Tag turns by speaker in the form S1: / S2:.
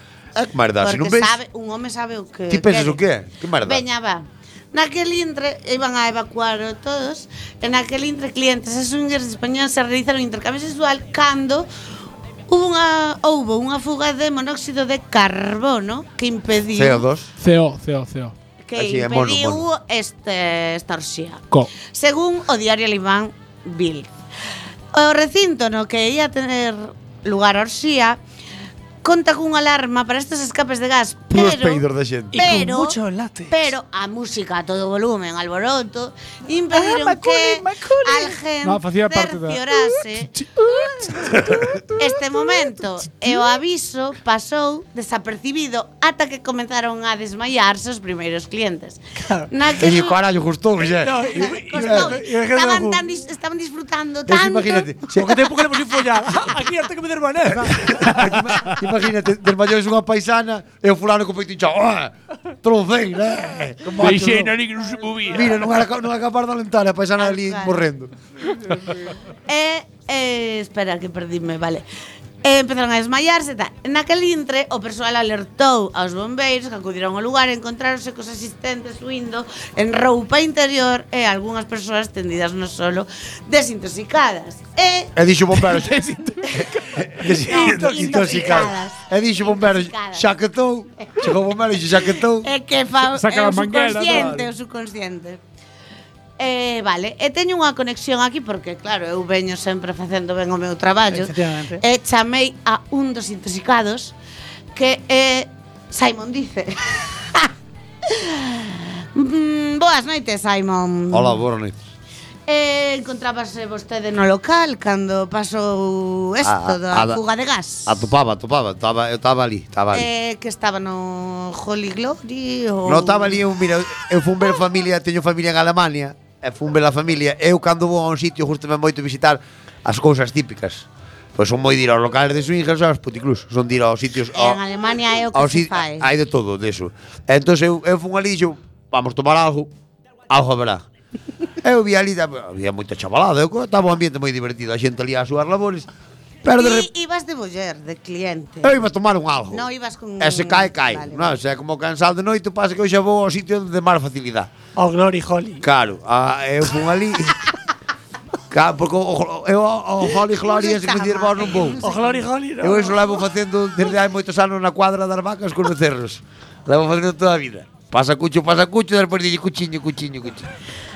S1: É que merda, se
S2: porque
S1: non ves...
S2: sabe, un home sabe o que
S1: Ti pensas
S2: quere.
S1: o que é? Que merda?
S2: Veña, va. Naquel intre iban a evacuar o todos e naquel intre clientes e swingers españoles se realizaron intercambio sexual cando hubo unha, houbo unha fuga de monóxido de carbono que impediu
S1: CO2.
S3: CEO, CEO, CEO.
S2: que
S1: Así é, mono,
S2: impediu
S1: mono.
S2: este esta orxía.
S3: Co.
S2: Según o diario alemán Bild. O recinto no que ia tener lugar a orxía conta cunha alarma para estes escapes de gas,
S1: Puros
S2: pero
S1: peidos da xente.
S4: E con
S2: pero-
S4: mucho látex.
S2: Pero a música a todo volumen, alboroto, impedieron
S4: Ah, Macaulay,
S2: que
S4: Macaulay.
S2: al gen
S3: No, facía parte da-
S2: cerciorase este momento e o aviso pasou desapercibido ata que comenzaron a desmaiarse os primeiros clientes.
S4: Claro.
S1: E
S2: Naquel
S1: dixo, carallo, gustou, xa.
S4: No, e-
S2: costou.
S4: e- e- e-
S2: pues Estaban tan dis- estaban disfrutando
S1: Pois
S2: tanto.
S1: imagínate, se,
S4: Porque tempo queremos ir follar. Aquí hasta que me der maneja.
S1: imagínate, desmayou unha paisana e o fulano co peito hinchado. Ah, tronceira, eh. Como
S3: Deixei na que non se movía.
S1: Mira, non era, ca- non era capaz de alentar a paisana
S2: Tal
S1: ali
S2: cual.
S1: morrendo.
S2: E, eh, espera, que perdíme, vale. E empezaron a desmaiarse e tal. Naquel intre, o persoal alertou aos bombeiros que acudiron ao lugar e encontráronse cos asistentes huindo en roupa interior e algunhas persoas tendidas no solo desintoxicadas. E
S1: E dixo o bombero, xa-
S2: No,
S1: intoxicadas.
S2: intoxicadas.
S1: E dixo o bombero,
S2: Intoxicadas.
S1: xa que tou. Chegou o bombero e dixo, xa que tou.
S2: É que fa,
S3: Saca
S2: é o
S3: la manguera,
S2: subconsciente,
S3: claro.
S2: o subconsciente. Eh, vale, e teño unha conexión aquí porque claro, eu veño sempre facendo ben o meu traballo.
S4: Efectivamente.
S2: E chamei a un dos intoxicados que é Simon dice. Mm, boas noites, Simon.
S1: Hola, boa noite.
S2: Eh, encontrábase vostede no local cando pasou isto
S1: A-
S2: da
S1: a- a-
S2: fuga de gas.
S1: Atopaba, atopaba, taba, eu estaba ali, estaba ali.
S2: eh, que estaba no Holy Glory ou
S1: Non estaba ali, eu, mira, eu fun ver familia, teño familia en Alemania, e fun ver a familia. Eu cando vou a un sitio, justo me moito visitar as cousas típicas. Pois son moi dir aos locales de swingers e aos puticlús. Son dir aos sitios...
S2: En Alemania é o que
S1: aos
S2: se
S1: sit-
S2: fai.
S1: Hai de todo, deso. Entón eu, eu fun ali e dixo, vamos tomar algo, algo haberá. eu vi ali, había moita chavalada, eu, co- estaba un ambiente moi divertido, a xente ali a súas labores, pero de
S2: Ti
S1: Eh, repente...
S2: ibas de muller, de cliente.
S1: Eu iba a tomar un algo.
S2: No, ibas con-
S1: E se cae, cae.
S2: Vale,
S1: Vale, no, se é como cansado de noite, pasa que eu xa vou ao sitio de máis facilidade.
S4: Oh, Glory Holly.
S1: Claro, a, eu fun ali. claro, porque o, o, eu ao ao Holly Glory ese que dir vos non
S2: eh,
S1: vou.
S4: Oh, Glory Holly, no.
S1: Eu iso levo facendo desde hai moitos anos na cuadra das vacas con os cerros. Levo facendo toda a vida. Pasa cucho, pasa cucho, despois dille cuchiño, cuchiño, cuchiño.